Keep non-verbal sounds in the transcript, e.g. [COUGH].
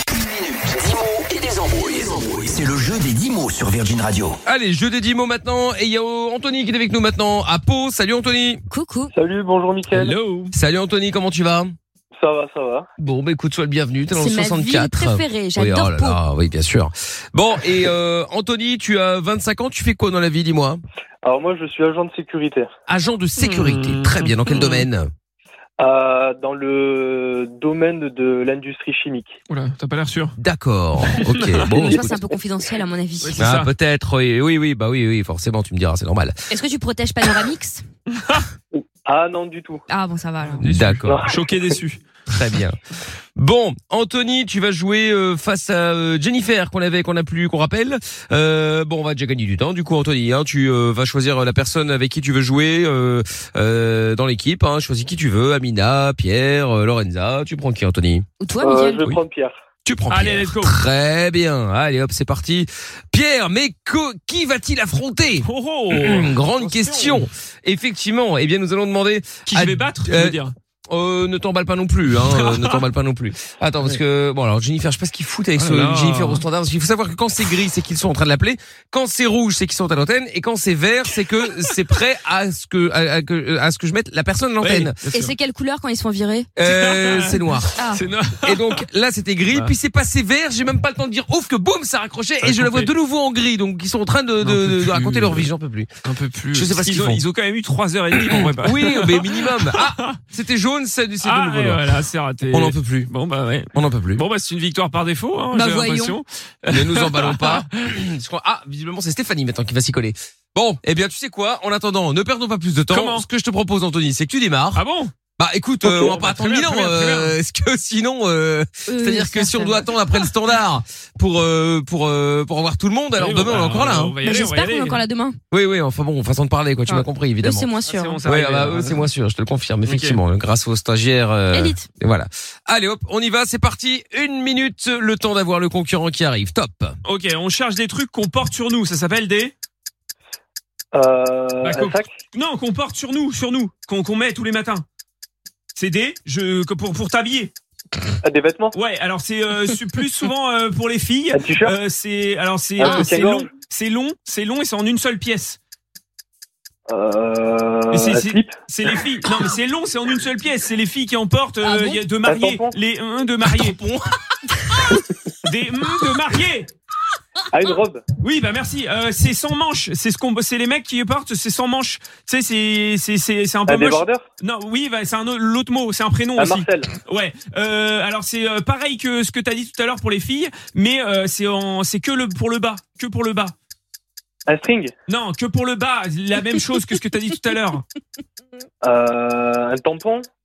Dix mots et des embrouilles. C'est le jeu des 10 mots sur Virgin Radio. Allez, jeu des 10 mots maintenant. Et il y a euh, Anthony qui est avec nous maintenant à Pau. Salut Anthony. Coucou. Salut, bonjour Mickaël. Hello. Salut Anthony, comment tu vas Ça va, ça va. Bon, bah écoute, sois le bienvenu. T'es dans le C'est ma 64. ville préférée. Oui, oh J'adore là Pau. là, oui, bien sûr. Bon, et euh, Anthony, tu as 25 ans, tu fais quoi dans la vie, dis-moi Alors moi, je suis agent de sécurité Agent de sécurité, Hmm. Mmh. très bien, dans quel Mmh. domaine euh, dans le domaine de l'industrie chimique. Oula, t'as pas l'air sûr. D'accord, [LAUGHS] ok, bon. Mais Je pense que c'est un peu confidentiel à mon avis. Oui, c'est Ah, ça. peut-être, oui, oui, oui, bah oui, oui, forcément, tu me diras, c'est normal. Est-ce que tu protèges Panoramix Ah non, du tout. Ah bon, ça va alors. Déçu. D'accord, [LAUGHS] Choqué, déçu. très bien. Bon, Anthony, tu vas jouer euh, face à euh, Jennifer qu'on avait, qu'on a plus, qu'on rappelle. Euh, bon, on va déjà gagner du temps. Du coup, Anthony, hein, tu euh, vas choisir la personne avec qui tu veux jouer euh, euh, dans l'équipe. Hein, choisis qui tu veux, Amina, Pierre, euh, Lorenza. Tu prends qui, Anthony Ou toi, Euh, je Miguel vais oui. prendre Pierre. Tu prends Allez, Pierre. let's go. Très bien. Allez, hop, c'est parti. Pierre, mais co- qui va-t-il affronter Oh oh. Hum, Grande Attention. question. Effectivement. Eh bien, nous allons demander. Qui Ah, je vais battre, tu euh, veux dire Euh, ne t'emballe pas non plus. Hein, euh, ne t'emballe pas non plus. Attends, parce que bon, alors Jennifer, je sais pas ce qu'ils foutent avec ce Ah là. Jennifer au standard. Parce qu'il faut savoir que quand c'est gris, c'est qu'ils sont en train de l'appeler. Quand c'est rouge, c'est qu'ils sont à l'antenne. Et quand c'est vert, c'est que c'est prêt à ce que à, à que à ce que je mette la personne à l'antenne. Oui, bien Et sûr. c'est quelle couleur quand ils se font virer Euh, c'est noir. Ah, C'est no- Et donc là c'était gris, Ah. puis c'est passé vert, j'ai même pas le temps de dire ouf que boum ça raccrochait et a je la vois compté. de nouveau en gris donc ils sont en train de, de, J'en peux de plus. raconter leur vie, j'en peux plus. un peu plus. Je sais pas ce ils qu'ils ont, font. Ils ont quand même eu 3h30 en vrai. Bah. Oui, [LAUGHS] mais minimum. Ah, c'était jaune, c'est c'est de ah, nouveau ouais, noir. voilà, c'est raté. On n'en peut plus. Bon bah ouais. On n'en peut plus. Bon bah c'est une victoire par défaut. Hein, Bah, j'ai voyons. l'impression. Ne nous emballons [LAUGHS] pas. Parce qu'on- ah, visiblement c'est Stéphanie maintenant qui va s'y coller. Bon, eh bien tu sais quoi, en attendant, ne perdons pas plus de temps. Comment ce que je te propose Anthony, c'est que tu démarres. Ah bon Bah écoute, euh, Ok. on va pas Bah, attendre très mille bien, ans très bien, très euh, parce que sinon euh, c'est-à-dire que si on doit attendre après le standard pour euh, pour euh, pour avoir tout le monde, alors Oui, bon, demain on est bah, encore là. hein. on va y Mais aller, on va y J'espère qu'on est aller. encore là demain. Oui, oui, enfin bon, façon de parler, quoi, tu Ah. m'as compris, Eux, évidemment. c'est moins Ah, c'est sûr. bon, ça Oui, arrive, ah bah, euh, là. eux, c'est moins sûr, je te le confirme, effectivement, grâce aux stagiaires. euh, Élite. et voilà. Allez, hop, on y va, c'est parti. Une minute, le temps d'avoir le concurrent qui arrive. [LAUGHS] Top. Ok, on charge des trucs qu'on porte sur nous. Ça s'appelle des. Euh, D'accord. un sac Non, qu'on porte sur nous, sur nous, qu'on qu'on met tous les matins. C'est des. Je que pour pour t'habiller. Ah, Des vêtements Ouais, alors c'est euh, su- plus souvent euh, pour les filles. Un t-shirt Euh, c'est alors c'est Ah, euh, un c'est soutien-gorge. long, c'est long, c'est long et c'est en une seule pièce. euh, Et c'est- Un c'est- slip C'est les filles. Non mais c'est long, c'est en une seule pièce. C'est les filles qui emportent. Ah euh, bon y a deux mariés, tampon les un de mariés, [LAUGHS] des un de mariés. Ah, une robe Oui bah merci. Euh, c'est sans manches. C'est ce qu'on, c'est les mecs qui portent. C'est sans manches. Tu sais c'est c'est c'est c'est un peu Un moche. débardeur Non oui bah, c'est un autre- l'autre mot. C'est un prénom Un aussi. Marcel Ouais. Euh, alors c'est euh, pareil que ce que t'as dit tout à l'heure pour les filles, mais euh, c'est en c'est que le pour le bas, que pour le bas. Un string Non, que pour le bas, la même chose que ce que t'as dit tout à l'heure. euh, Un tampon